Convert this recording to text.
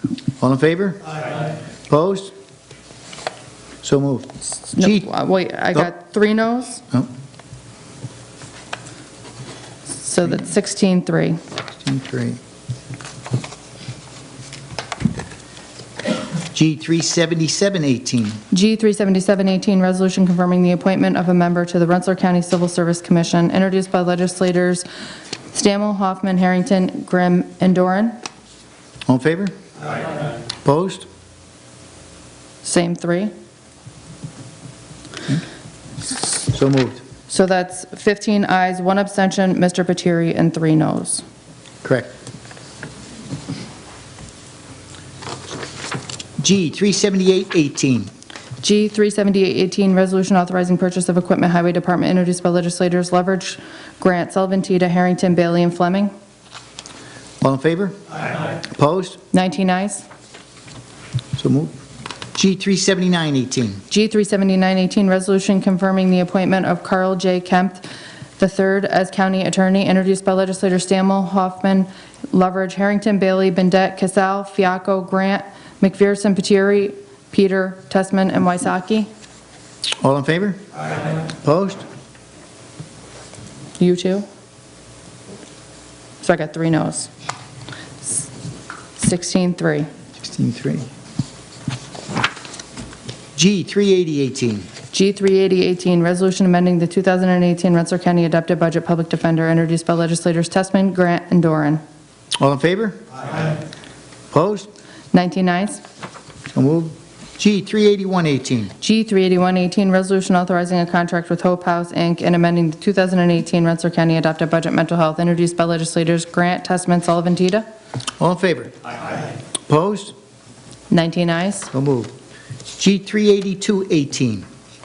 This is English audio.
All in favor? Aye. Opposed? So moved. No, Gee. uh, Wait, I got three noes, Oh, so that's 16-3. 16-3. G 37718, G 377-18, resolution confirming the appointment of a member to the Rensselaer County Civil Service Commission, introduced by legislators Stammel, Hoffman, Harrington, Grimm, and Doran. all in favor? Aye. Opposed? Same three. So moved. So that's 15 ayes, one abstention, Mr. Patiri, and three noes. Correct. G 37818, G 37818, resolution authorizing purchase of equipment Highway Department introduced by legislators Leverage, Grant, Sullivan, Tita, Harrington, Bailey, and Fleming. all in favor? Aye. Opposed? 19 ayes. So moved. G 37918, G 37918, resolution confirming the appointment of Carl J. Kemp III as county attorney introduced by legislators Stammel, Hoffman, Leverage, Harrington, Bailey, Bendet, Casal, Fiaco, Grant, McPherson, Patieri, Peter, Testman, and Waisaki. all in favor? Aye. Opposed? You too? So I got three noes. 16-3. 16-3. G, 38018. G 38018, resolution amending the 2018 Rensselaer County Adopted Budget Public Defender, introduced by legislators Testman, Grant, and Doran. All in favor? Aye. Opposed? 19 ayes. So moved. G, 38118. G 38118, resolution authorizing a contract with Hope House, Inc., and amending the 2018 Rensselaer County Adopted Budget Mental Health, introduced by legislators Grant, Testman, Sullivan, Tita. All in favor? Aye. Opposed? 19 ayes. So moved. G, 38218.